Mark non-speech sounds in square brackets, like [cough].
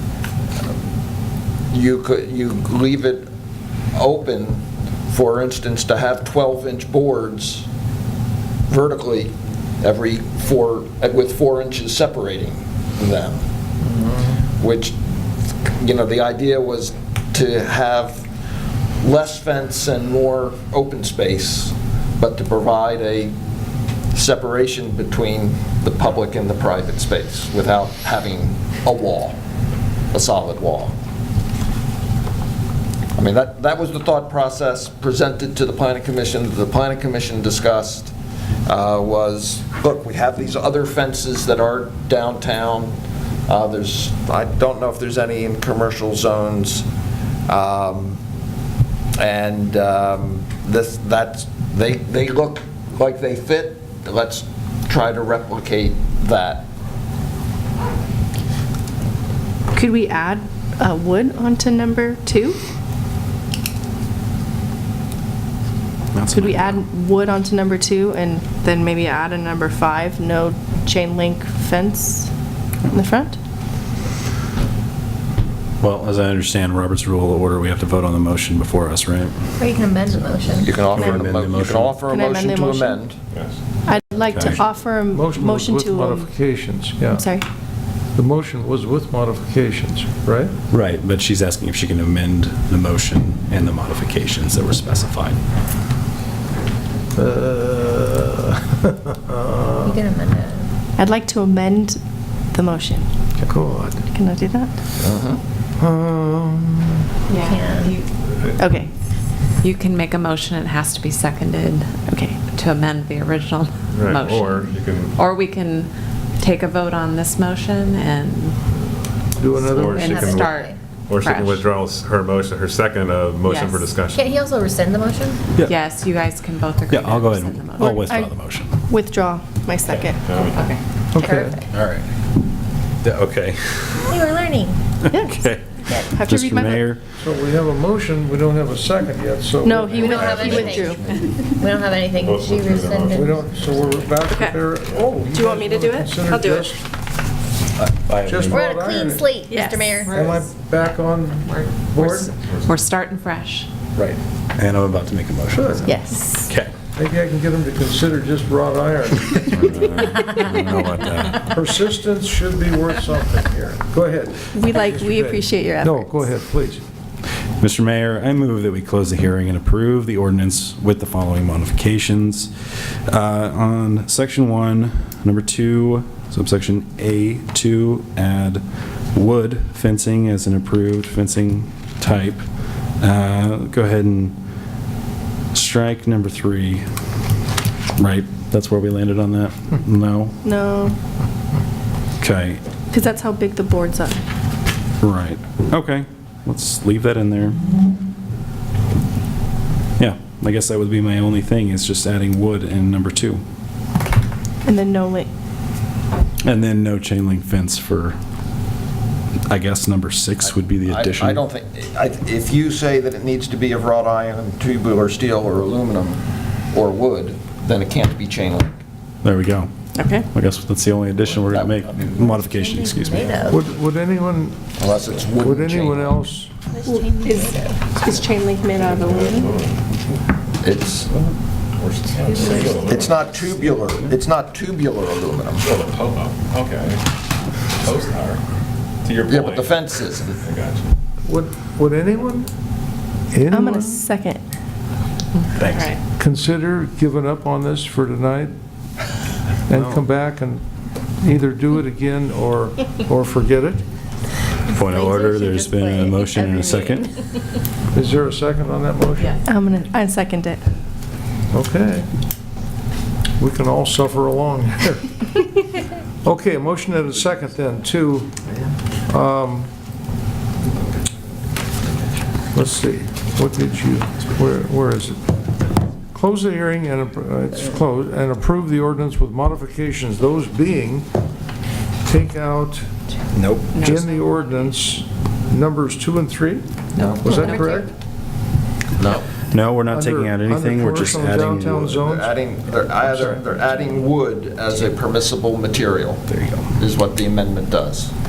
you could, you leave it open, for instance, to have 12-inch boards vertically every four, with four inches separating them, which, you know, the idea was to have less fence and more open space, but to provide a separation between the public and the private space without having a wall, a solid wall. I mean, that, that was the thought process presented to the planning commission, that the planning commission discussed, uh, was, look, we have these other fences that are downtown, uh, there's, I don't know if there's any in commercial zones, um, and um, this, that's, they, they look like they fit, let's try to replicate that. Could we add uh, wood onto number two? Could we add wood onto number two and then maybe add a number five, no chain link fence in the front? Well, as I understand Robert's rule of order, we have to vote on the motion before us, right? Or you can amend the motion. You can offer, Can I an amend the emo- you can motion? offer a Can I motion amend the to motion? amend. I'd like to Okay. offer a Motion was motion with to, um, modifications, yeah. I'm sorry, The motion was with modifications, right? Right, but she's asking if she can amend the motion and the modifications that were specified. You Uh, can amend it. I'd like to amend the motion. [laughs] God. Can I do that? Um, Yeah. You Okay, you can make a motion, it has to be seconded okay. to amend the original Right, motion. or you can- Or we can take a vote on this motion and Do another, Or she and can- start Or she can fresh. withdraw her motion, her second uh, motion for Yes. discussion. Can't he also rescind the motion? Yes, you guys can both agree. Yeah, I'll to go ahead rescind and, the I'll motion. withdraw I- the motion. Withdraw my second. Okay. okay. All right. [laughs] Okay. We were learning. Okay. Have to read my Mr. book. Mayor, So we have a motion, we don't have a second yet, so. No, he We don't have with- he anything. withdrew. We don't have anything. Both She withdrew their rescinded. We don't, so we're back to Okay. there. Oh. Do you want me to do it? I'll do it. Just We're on a wrought clean iron. slate, Yes. Mr. Mayor. Am I back on board? We're starting fresh. right, and I'm about to make a motion. Sure. [laughs] Yes. Okay. Maybe I can get him to consider just [laughs] wrought iron. I don't know uh, about that. Persistence should be worth something here. Go ahead. We like, we appreciate your efforts. No, go ahead, please. Mr. Mayor, I move that we close the hearing and approve the ordinance with the following modifications. Uh, On section one, number two, subsection A2, add wood fencing as an approved fencing type. Uh, Go ahead and strike number three. Right, that's where we landed on that? No? No, Okay, because that's how big the boards are. right. Okay, let's leave that in there. Yeah, I guess that would be my only thing, is just adding wood in number two. And then no link. And then no chain link fence for, I guess, number six would be the I- addition. I don't think, I- if you say that it needs to be of wrought iron, tubular steel, or aluminum, or wood, then it can't be chain link. There we go. Okay. I guess that's the only addition we're going to That- make, modification, excuse me. Would, would anyone, Unless it's wooden would chain anyone link. else, Is, is chain link made out of aluminum? It's, it's not tubular, it's not tubular aluminum. Oh, Okay. Post To your Yeah, but the fence isn't. I got you. would, would anyone, I'm gonna anyone second. Thanks. consider giving up on this for tonight? And come back and either do it again or, or forget it? Point of order, there's been a motion and a second. Is there a second on that motion? I'm gonna, I second it. Okay. We can all suffer along here. Okay, a motion and a second then to, um, let's see, what did you, where, where is it? Close the hearing and, appro- uh, it's closed, and approve the ordinance with modifications, those being, take out Nope. in the ordinance numbers two and three? Was that Number correct? two. No. No, we're not taking out Under- under anything, we're just commercial adding downtown wood. zone? They're adding, they're either, they're adding wood as a permissible material. There you go. Is what the amendment does.